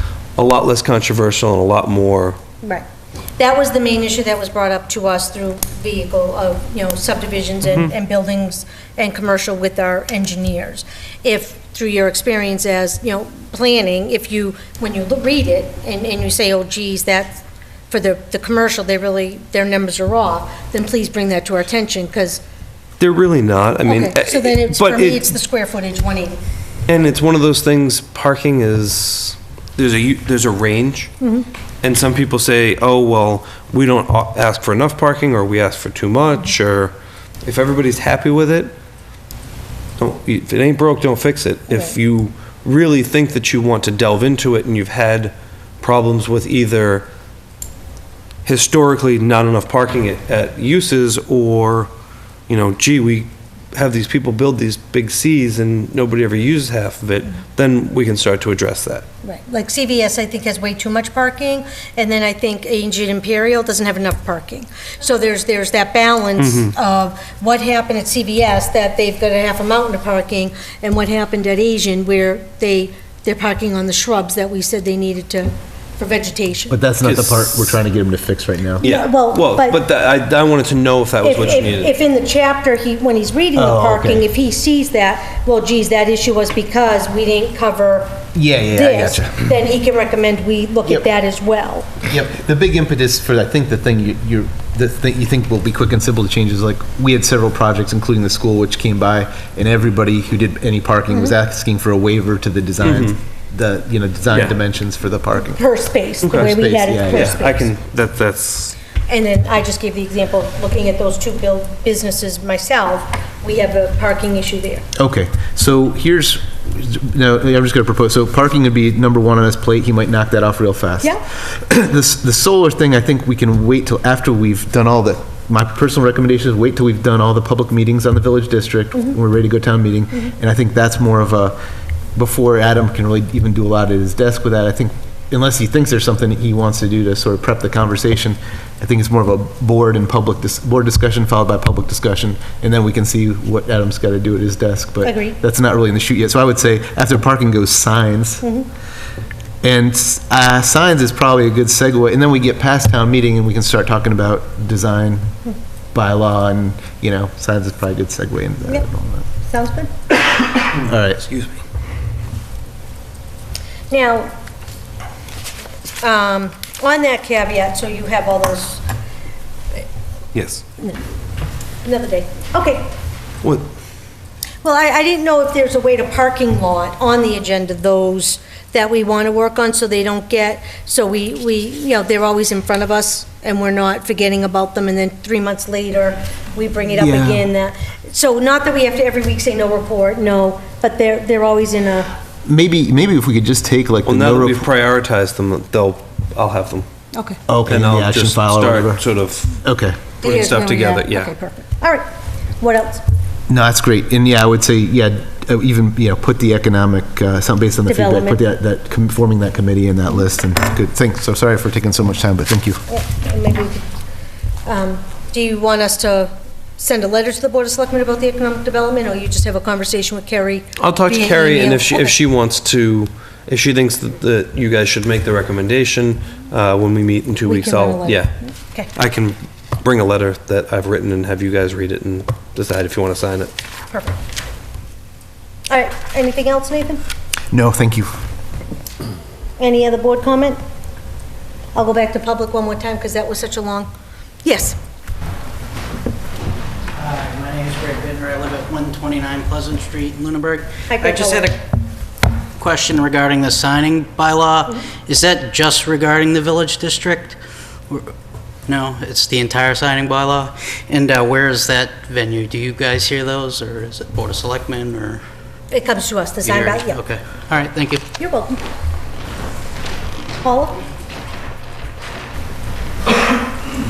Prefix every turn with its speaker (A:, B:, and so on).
A: a lot less controversial and a lot more,
B: Right. That was the main issue that was brought up to us through vehicle of, you know, subdivisions
A: Mm-hmm.
B: and, and buildings and commercial with our engineers. If, through your experience as, you know, planning, if you, when you lo- read it and, and you say, oh geez, that, for the, the commercial, they really, their numbers are off, then please bring that to our attention, because,
A: they're really not, I mean. uh,
B: okay, so then it's,
A: but
B: for me,
A: it-
B: it's the square footage, 180.
A: And it's one of those things, parking is, there's a, u- there's a range. And some people say, oh, well, we don't a- ask for enough parking, or we ask for too much, or if everybody's happy with it, don't, if it ain't broke, don't fix it. If
B: Right.
A: you really think that you want to delve into it and you've had problems with either historically not enough parking at, at uses, or, you know, gee, we have these people build these big Cs and nobody ever uses half of it, then we can start to address that.
B: Right, like CVS, I think, has way too much parking, and then I think Agent Imperial doesn't have enough parking. So there's, there's that balance
A: Mm-hmm.
B: of what happened at CVS, that they've got a half a mountain of parking, and what happened at Asian, where they, they're parking on the shrubs that we said they needed to, for vegetation.
C: but that's not the part we're trying to get him to fix right now.
B: Yeah, well,
A: Well,
B: but-
A: but that- I, I wanted to know if that was
B: If,
A: what you
B: if,
A: needed.
B: if in the chapter, he, when he's reading the
C: Oh,
B: parking,
C: okay.
B: if he sees that, well, geez, that issue was because we didn't cover
C: Yeah,
B: this, then he can recommend we look at
C: Yep.
B: that as well.
C: Yep. The big impetus for, I think, the thing you, you're, the thing you think will be quick and simple to change is like, we had several projects, including the school, which came by, and everybody who did any parking was
B: Mm-hmm.
C: asking for a waiver to the design, the, you know,
A: Yeah.
C: design dimensions for the parking.
B: per space, the way we
C: space,
B: had it
C: yeah,
B: per
A: Yeah, I
B: space.
A: can, that, that's,
B: And then I just gave the example, of looking at those two build businesses myself, we have a parking issue there.
C: Okay, so here's, no, I'm just gonna propose, so parking would be number one on his plate, he might knock that off real fast.
B: Yeah.
C: This, the solar thing, I think we can wait till after we've done all the, my personal recommendation is wait till we've done all the public meetings on the village district, when we're ready to go town meeting, and I think that's more of a, before Adam can really even do a lot at his desk with that, I think, unless he thinks there's something he wants to do to sort of prep the conversation, I think it's more of a board and public, dis- board discussion followed by public discussion, and then we can see what Adam's gotta do at his desk, but
B: Agreed.
C: that's not really in the shoot yet. So I would say after parking goes signs. And uh, signs is probably a good segue. And then we get past town meeting and we can start talking about design by law and, you know, signs is probably a good segue into that.
B: Yep. Sounds good.
C: All right.
A: excuse me.
B: Now, um, on that caveat, so you have all those,
A: Yes.
B: another day. Okay,
A: What,
B: well, I, I didn't know if there's a way to parking lot on the agenda, those that we want to work on, so they don't get, so we, we, you know, they're always in front of us, and we're not forgetting about them, and then three months later, we bring it up
C: Yeah.
B: again, that, so not that we have to every week say no report, no, but they're, they're always in a,
C: Maybe, maybe if we could just take like the
A: well, now
C: no
A: that we've
C: report.
A: prioritized them, they'll, I'll have them.
B: okay.
C: Okay,
A: And
C: the
A: I'll
C: action
A: just
C: file or
A: start
C: whatever.
A: sort of
C: Okay.
A: putting stuff together,
B: Okay,
A: yeah.
B: perfect. All right, what else?
C: No, that's great. And yeah, I would say, yeah, uh, even, you know, put the economic, uh, something based on the feedback, put
B: Development.
C: that, that, com- forming that committee and that list and good. Thanks. So sorry for taking so much time, but thank you.
B: Yeah, and Maybe we could, um, do you want us to send a letter to the Board of Selectmen about the economic development, or you just have a conversation with Carrie?
A: I'll talk to
B: via
A: Carrie, and
B: email?
A: if she, if
B: Okay.
A: she wants to, if she thinks that, that you guys should make the recommendation, uh, when we meet in two
B: We
A: weeks,
B: can write a
A: I'll,
B: letter.
A: yeah.
B: Okay.
A: I can bring a letter that I've written and have you guys read it and decide if you want to sign it.
B: Perfect. All right, anything else, Nathan?
C: No, thank you.
B: Any other board comment? I'll go back to public one more time, because that was such a long, yes.
D: Hi, my name is Greg Binder. I live at 129 Pleasant Street in Lunenburg.
B: Hi, Greg,
D: I just
B: how
D: had a question regarding the signing bylaw.
B: Mm-hmm.
D: Is that just regarding the village district? Or- No, it's the entire signing bylaw? And uh, where is that venue? Do you guys hear those, or is it Board of Selectmen, or?
B: It comes to us, the sign by, yeah.
D: Okay, all right, thank you.
B: You're welcome. Paula?